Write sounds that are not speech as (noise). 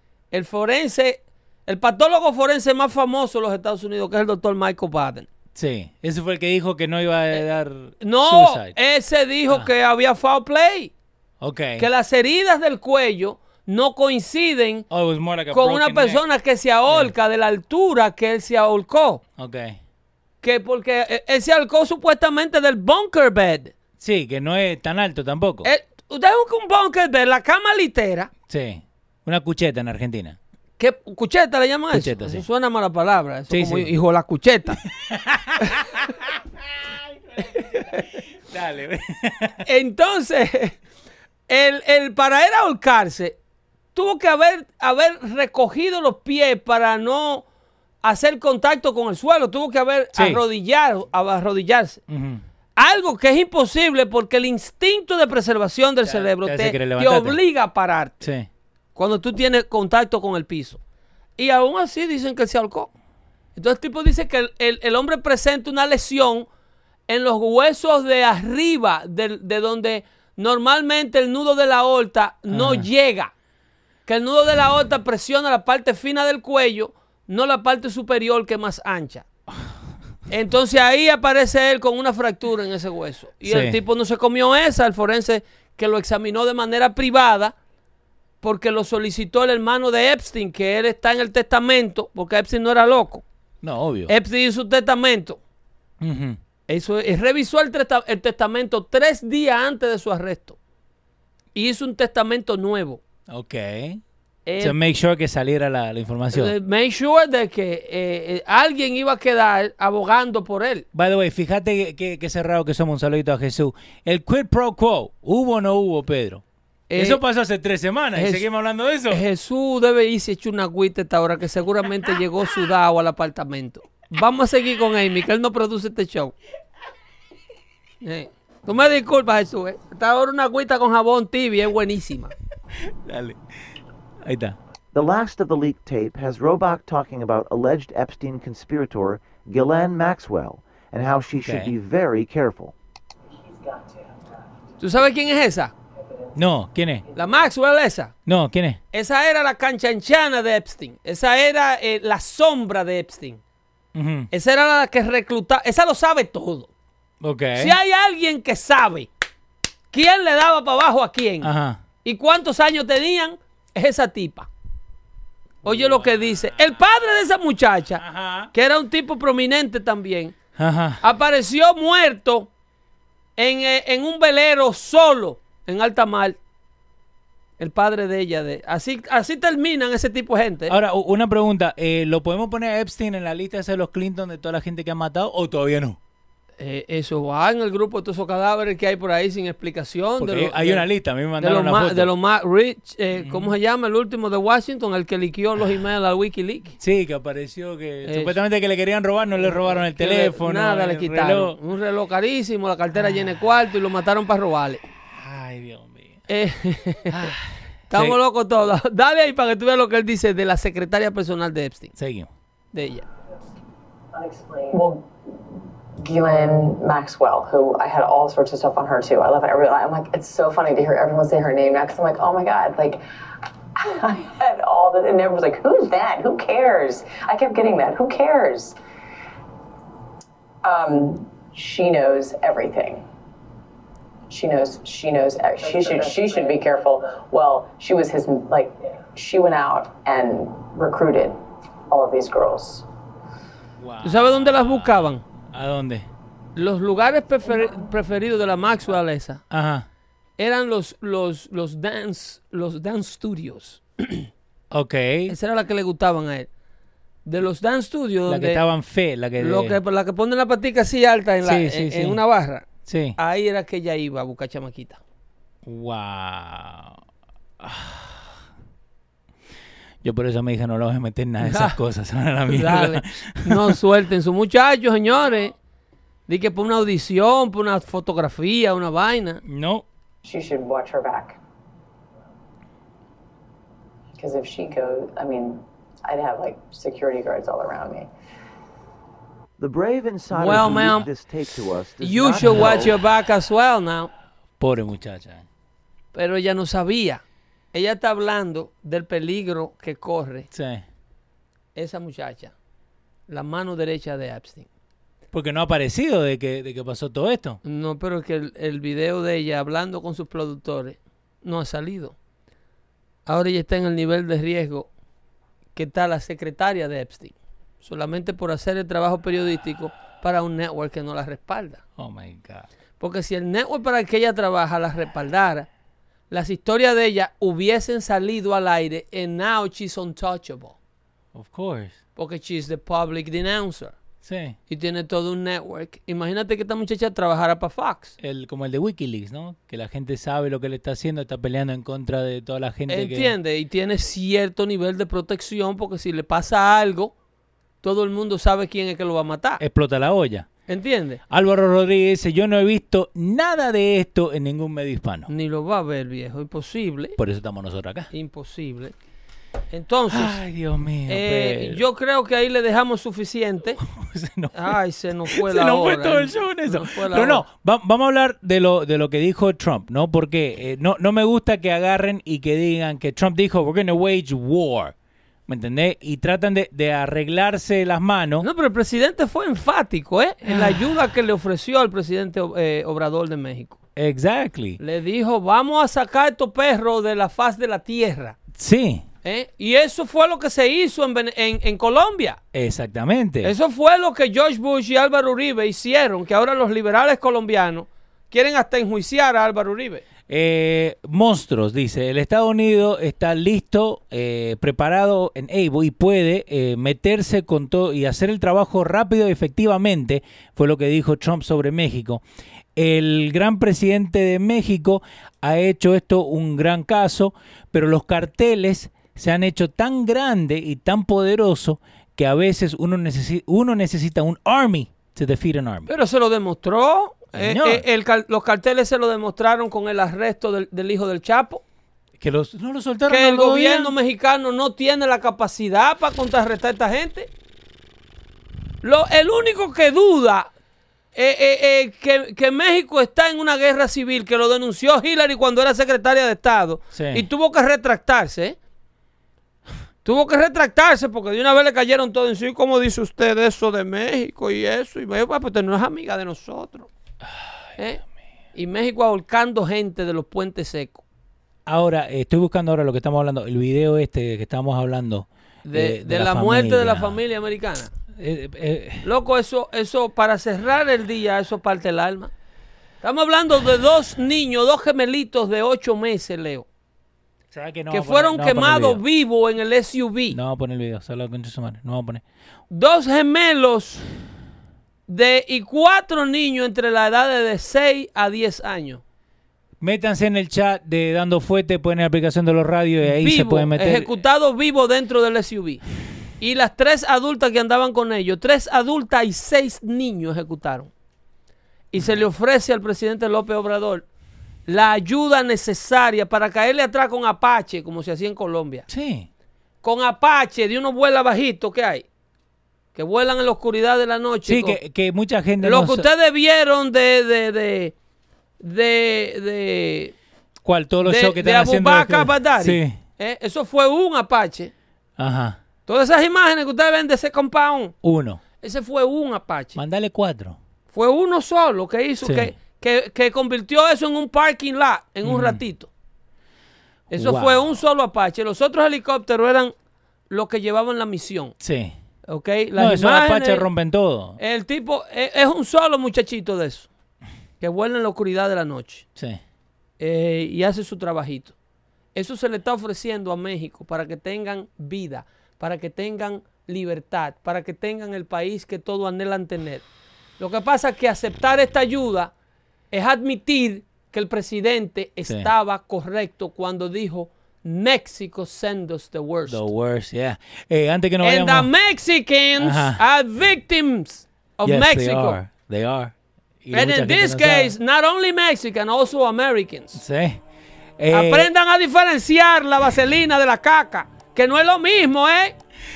el forense, el patólogo forense más famoso de los Estados Unidos, que es el doctor Michael Baden. Sí, ese fue el que dijo que no iba a dar Eh, No, eh, suicide. ese dijo Ah. que había foul play, ok. que las heridas del cuello no coinciden Oh, it was more like a con una broken neck. persona que se ahorca de la altura que él se ahorcó. Ok. Que porque eh, él se ahorcó supuestamente del bunker bed. Sí, que no es tan alto tampoco. Eh, usted es un- un bunker bed, la cama litera. Sí. Una cucheta en Argentina. ¿Qué? ¿Cucheta le llaman Cucheta, eso? sí. Eso suena mala palabra. Eso Sí, como sí. hijo de la cucheta. (laughs) Dale. Entonces, el, el- para él ahorcarse, tuvo que haber, haber recogido los pies para no hacer contacto con el suelo. Tuvo que haber Sí. arrodillar, arrodillarse. Algo que es imposible porque el instinto de preservación del cerebro te hace te, querer te levantarte. obliga a pararte Sí. cuando tú tienes contacto con el piso. Y aún así dicen que él se ahorcó. Entonces el tipo dice que el, el- el hombre presenta una lesión en los huesos de arriba, del- de, donde normalmente el nudo de la aorta no llega. Que el nudo de la aorta presiona la parte fina del cuello, no la parte superior que es más ancha. Entonces ahí aparece él con una fractura en ese hueso. Y Sí. el tipo no se comió esa, el forense que lo examinó de manera privada porque lo solicitó el hermano de Epstein, que él está en el testamento, porque Epstein no era loco. No, obvio. Epstein hizo un testamento. Ujú. Eso es, revisó el, tresta- el testamento tres días antes de su arresto. Y hizo un testamento nuevo. Ok. Eh. Él- So make sure que saliera la, la información. eh, made sure de que eh, eh, alguien iba a quedar abogando por él. By the way, fíjate que, que- que cerrado que somos un saludito a Jesús. El quid pro quo, ¿hubo o no hubo, Pedro? Eh, eso pasó hace tres semanas y Jes- seguimos hablando de eso. Jesús debe irse hecho una agüita a esta hora que seguramente llegó sudado al apartamento. Vamos a seguir con Amy, que él no produce este show. Eh, Tú me disculpas, Jesús. eh. Esta hora una agüita con jabón tibia es buenísima. Dale. Ahí está. The last of the leaked tape has Robach talking about alleged Epstein conspirator Ghislaine Maxwell and how she should Okay. be very careful. He's got to have left. ¿Tú sabes quién es esa? No, ¿quién es? La Maxwell esa. No, ¿quién es? Esa era la canchanchana de Epstein. Esa era eh, la sombra de Epstein. Ujú. Esa era la que reclutaba. Esa lo sabe todo. Ok. Si hay alguien que sabe quién le daba para abajo a quién. Ajá. ¿Y cuántos años tenían? Es esa tipa. Oye lo que dice. El padre de esa muchacha, que era un tipo prominente también, Ajá. apareció muerto en, eh, en un velero solo en alta mar. El padre de ella. De, así, así terminan ese tipo de gente. Ahora, u- una pregunta. eh, ¿Lo podemos poner a Epstein en la lista esa de los Clinton de toda la gente que ha matado o todavía no? Eh, eso va en el grupo de todos esos cadáveres que hay por ahí sin explicación. Porque de lo- hay de- una lista, a mí me De mandaron los una más, foto. de los más rich, eh, ¿cómo se llama? El último de Washington, el que liquió Ah. los emails a Wikileaks. Sí, que apareció que Eso. supuestamente que le querían robar, no le robaron el que le- teléfono. Nada, le el quitaron. reloj. Ah. Un reloj carísimo, la cartera llena de cuarto y lo mataron para robarle. Ay, Dios mío. Eh, (laughs) estamos Sí. locos todos. Dale ahí para que tú veas lo que él dice de la secretaria personal de Epstein, Seguimos. de ella. Unexplained. Well, Ghislaine Maxwell, who I had all sorts of stuff on her too. I love it. I really, I'm like, it's so funny to hear everyone say her name now because I'm like, oh my God, like, (laughs) I had all that, and everyone's like, who's that? Who cares? I kept getting that. Who cares? Um, she knows everything. She knows. She knows. uh, She should. She should be careful. Well, she was his. Like, she went out and recruited all of these girls. ¿Tú sabes dónde las buscaban? ¿A dónde? Los lugares prefer- preferidos de la Maxwell esa Ajá. eran los, los, los dance, los dance studios. Ok. Esa era la que le gustaban a él. De los dance studios, La que donde estaba en fe, la que... lo que, la que ponen la patica así alta en, la- Sí, sí, en- sí. en una barra. Sí. Ahí era que ella iba a buscar chamaquita. Wow. (sighs) Yo por eso me dije, no lo voy a meter en nada de (laughs) esas cosas. Son a la mierda. Dale. No suelten sus muchachos, señores. Di que por una audición, por una fotografía, una vaina. (laughs) No. she should watch her back. Because if she goes, I mean, I'd have like security guards all around me. The brave insider Well, who ma'am, leaked this tape to us does You not should know watch your back as well now. Pobre muchacha. Pero ella no sabía. Ella está hablando del peligro que corre Sí. esa muchacha, la mano derecha de Epstein. Porque no ha aparecido de que, de que pasó todo esto. No, pero es que el, el video de ella hablando con sus productores no ha salido. Ahora ella está en el nivel de riesgo que está la secretaria de Epstein, solamente por hacer el trabajo periodístico para un network que no la respalda. Oh my God. Porque si el network para el que ella trabaja la respaldara, las historias de ella hubiesen salido al aire and now she's untouchable. Of course. Porque she's the public denouncer. Sí. Y tiene todo un network. Imagínate que esta muchacha trabajara para Fox. El, como el de Wikileaks, ¿no? Que la gente sabe lo que le está haciendo, está peleando en contra de toda la gente que- Entiende, y tiene cierto nivel de protección porque si le pasa algo, todo el mundo sabe quién es que lo va a matar. explota la olla. ¿Entiende? Álvaro Rodríguez dice, yo no he visto nada de esto en ningún medio hispano. Ni lo va a ver, viejo. Imposible. Por eso estamos nosotros acá. Imposible. Entonces, Ay, Dios mío. eh, Pedro. (laughs) yo creo que ahí le dejamos suficiente. Se nos fue- (laughs) Ay, se nos fue se la nos fue hora, todo el ¿eh? show en Se eso. nos fue la Pero no, hora. va- vamos a hablar de lo, de lo que dijo Trump, ¿no? Porque eh, no, no me gusta que agarren y que digan que Trump dijo, we're going to wage war. ¿Me entendés? Y tratan de, de arreglarse las manos. No, pero el presidente fue enfático, ¿eh? En Ah. la ayuda que le ofreció al presidente eh, Obrador de México. Exactly. Le dijo, vamos a sacar estos perros de la faz de la tierra. Sí, ¿eh? Y eso fue lo que se hizo en, Vene- en- en Colombia. exactamente. Eso fue lo que George Bush y Álvaro Uribe hicieron, que ahora los liberales colombianos quieren hasta enjuiciar a Álvaro Uribe. Eh, monstruos, dice. El Estados Unidos está listo, eh, preparado en able y puede eh, meterse con todo y hacer el trabajo rápido y efectivamente, fue lo que dijo Trump sobre México. El gran presidente de México ha hecho esto un gran caso, pero los carteles se han hecho tan grande y tan poderoso que a veces uno, necesi- uno necesita un army to defeat an army. Pero se lo demostró. eh, Señor. eh, el cal- los carteles se lo demostraron con el arresto del, del hijo del Chapo. Que los, no lo soltaron Que al el gobierno. gobierno mexicano no tiene la capacidad para contrarrestar a esta gente. Lo, el único que duda eh, eh, eh, que, que México está en una guerra civil, que lo denunció Hillary cuando era secretaria de Estado Sí. y tuvo que retractarse. ¿eh? Tuvo que retractarse porque de una vez le cayeron todo encima. ¿Cómo dice usted eso de México y eso? Y México, pues usted no es amiga de nosotros. ¿eh? Y México ahorcando gente de los puentes secos. Ahora, eh, estoy buscando ahora lo que estamos hablando, el video este de que estábamos hablando. de, de la, muerte de la familia americana. Eh, eh, Loco, eso, eso, para cerrar el día, eso parte el alma. Estamos hablando de dos niños, dos gemelitos de ocho meses, Leo, ¿sabes qué? No que vamos a fueron poner- no vamos a poner el quemados video. vivos en el SUV. No vamos a poner el video, solo con su madre. No vamos a poner. Dos gemelos de, y cuatro niños entre la edad de 6 a 10 años. Métanse en el chat de Dando Fuete, pueden la aplicación de los radios y ahí se Vivo, pueden meter. ejecutados vivos dentro del SUV. Y las tres adultas que andaban con ellos, tres adultas y seis niños ejecutaron. Y se le ofrece al presidente López Obrador la ayuda necesaria para caerle atrás con Apache, como se hacía en Colombia. Sí. Con Apache, de unos vuela bajitos que hay, que vuelan en la oscuridad de la noche. Sí, con- que, que mucha gente. no Lo que sa- ustedes vieron de, de, de, de, de, ¿Cuál? Todos los de- shows que de están haciendo. de- Abubakar Badari, Sí. ¿eh? eso fue un Apache. Ajá. Todas esas imágenes que ustedes ven de ese compound, Uno. ese fue un Apache. Mandale cuatro. Fue uno solo que hizo, Sí. que, que, que convirtió eso en un parking lot en un ratito. Eso Wow. fue un solo Apache. Los otros helicópteros eran los que llevaban la misión. Sí. ¿Ok? no, Las esos apaches imágenes, rompen todo. El tipo e- es, un solo muchachito de eso, que vuela en la oscuridad de la noche Sí. eh, y hace su trabajito. Eso se le está ofreciendo a México para que tengan vida, para que tengan libertad, para que tengan el país que todos anhelan tener. Lo que pasa es que aceptar esta ayuda es admitir que el presidente Sí. estaba correcto cuando dijo México send us the worst. The worst, yeah. Eh, antes que nos And the vayamos. Mexicans Ajá. are victims of Yes, They Mexico. are. They are. Y mucha And in gente this no sabe. case, not only Mexican, also Americans. Sí. Eh, Aprendan a diferenciar la vaselina de la caca, que no es lo mismo, ¿eh?